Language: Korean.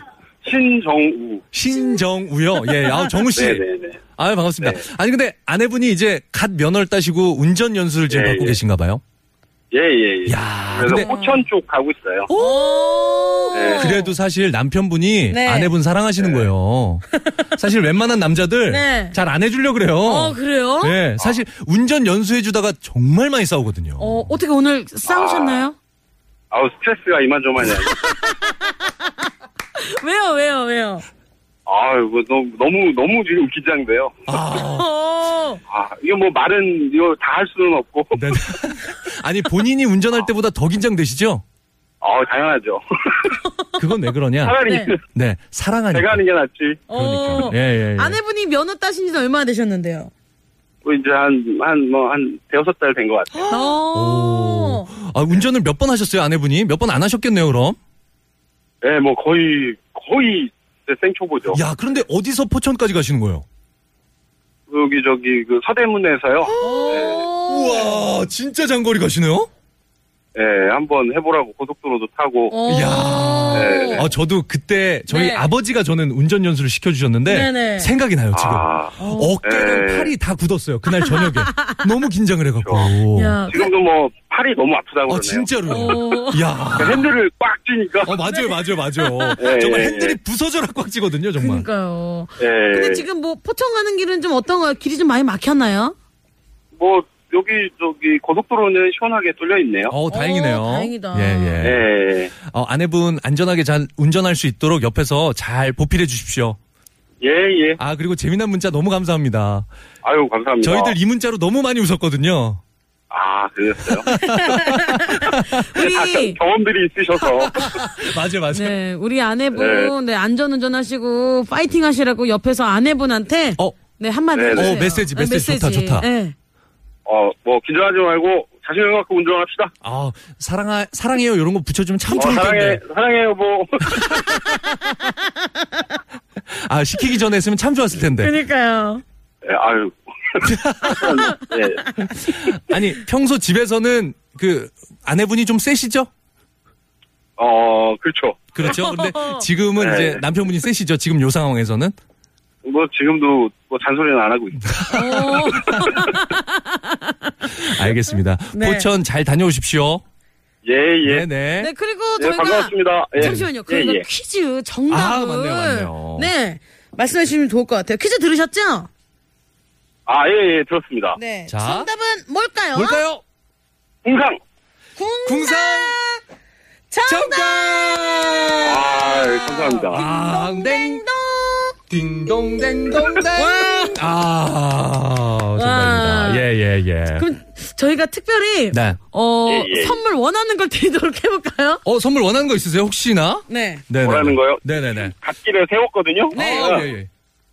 신정우. 신정우요. 예, 아, 정우씨. 네네네. 아유, 반갑습니다. 네. 아니, 근데 아내분이 이제 갓 면허를 따시고 운전 연수를 지금 예, 받고 예. 계신가 봐요. 예, 예, 예. 야, 그래서 근데- 포천 쪽 가고 있어요. 오! 네. 그래도 사실 남편분이 어. 네. 아내분 사랑하시는 거예요. 사실 웬만한 남자들 네. 잘 안 해주려고 그래요. 어, 그래요? 네, 사실 운전 연수해주다가 정말 많이 싸우거든요. 어, 어떻게 오늘 싸우셨나요? 아우, 스트레스가 이만저만이야. 아. 왜요, 왜요, 왜요? 아유, 뭐, 너무, 너무, 너무 지금 긴장돼요. 아, 어, 아, 이거 뭐 말은, 이거 다 할 수는 없고. 네. 아니 본인이 운전할 때보다 더 긴장되시죠? 아, 당연하죠. 그건 왜 그러냐? 차라리 네. 네, 사랑하니까. 아, 제가 하는 게 낫지. 어. 예, 예, 예. 아내분이 면허 따신 지는 얼마나 되셨는데요? 뭐 이제 한, 한, 뭐, 한, 대여섯 달 된 것 같아요. 어. 아, 운전을 몇 번 하셨어요, 아내분이? 몇 번 안 하셨겠네요, 그럼? 예, 뭐, 거의, 거의, 이제 생초보죠. 야, 그런데 어디서 포천까지 가시는 거예요? 여기, 저기, 그, 서대문에서요. 어? 오. 우와, 진짜 장거리 가시네요? 예, 한번 해보라고 고속도로도 타고. 오. 이야. 네. 아, 저도 그때 저희 어. 네. 아버지가 저는 운전 연수를 시켜주셨는데 네네. 생각이 나요, 지금. 아, 어깨랑 네. 팔이 다 굳었어요, 그날 저녁에. 너무 긴장을 해갖고. 야, 어. 지금도 뭐, 팔이 너무 아프다고 아, 그러네요. 진짜로요. 오. 야. 그 핸들을 꽉 쥐니까. 어, 맞아요, 맞아요, 맞아요. 네, 정말 네, 핸들이 네. 부서져라 꽉 찌거든요, 정말. 네. 그러니까요. 예. 근데 지금 뭐 포천 가는 길은 좀 어떤가요? 길이 좀 많이 막혔나요? 뭐, 여기, 저기, 고속도로는 시원하게 뚫려있네요. 어, 다행이네요. 어, 다행이다. 예, 예. 예. 어, 아내분 안전하게 잘 운전할 수 있도록 옆에서 잘 보필해 주십시오. 예, 예. 아, 그리고 재미난 문자 너무 감사합니다. 아유, 감사합니다. 저희들 이 문자로 너무 많이 웃었거든요. 아, 그랬어요? 아, 우리 경험들이 있으셔서. 맞아요, 맞아요. 네, 우리 아내분 네, 안전 운전하시고 파이팅 하시라고 옆에서 아내분한테 어, 네, 한마디 네, 해 네. 주세요. 어, 메시지, 메시지 좋다, 좋다. 네. 어, 뭐, 긴장하지 말고, 자신감 갖고 운전합시다. 아, 사랑하, 사랑해요. 이런 거 붙여주면 참 어, 좋을 사랑해, 텐데. 사랑해, 여보. 아, 시키기 전에 했으면 참 좋았을 텐데. 그러니까요. 예, 아유. 예. 아니, 평소 집에서는 그 아내분이 좀 세시죠? 어, 그렇죠. 그렇죠. 근데 지금은 네. 이제 남편분이 세시죠. 지금 요 상황에서는. 뭐, 지금도, 뭐, 잔소리는 안 하고 있죠. 알겠습니다. 네. 포천 잘 다녀오십시오. 예, 예. 네네. 어, 네, 그리고 예, 저희가 반갑습니다. 예. 잠시만요. 예, 그러면 예. 퀴즈 정답을 아, 맞네요, 맞네요. 네. 말씀해 주시면 좋을 것 같아요. 퀴즈 들으셨죠? 아, 예, 예, 들었습니다. 네. 자. 정답은 뭘까요? 뭘까요? 공상! 궁 궁상 정답. 정답! 아, 예, 감사합니다. 앙댕 딩동댕동댕 아 정말입니다 예예예 그럼 저희가 특별히 네. 어, 예, 예. 선물 원하는 걸 드리도록 해 볼까요? 어 선물 원하는 거 있으세요 혹시나 네. 네네 뭐라는 거요? 네네네 갓길에 세웠거든요. 아, 네. 예, 예.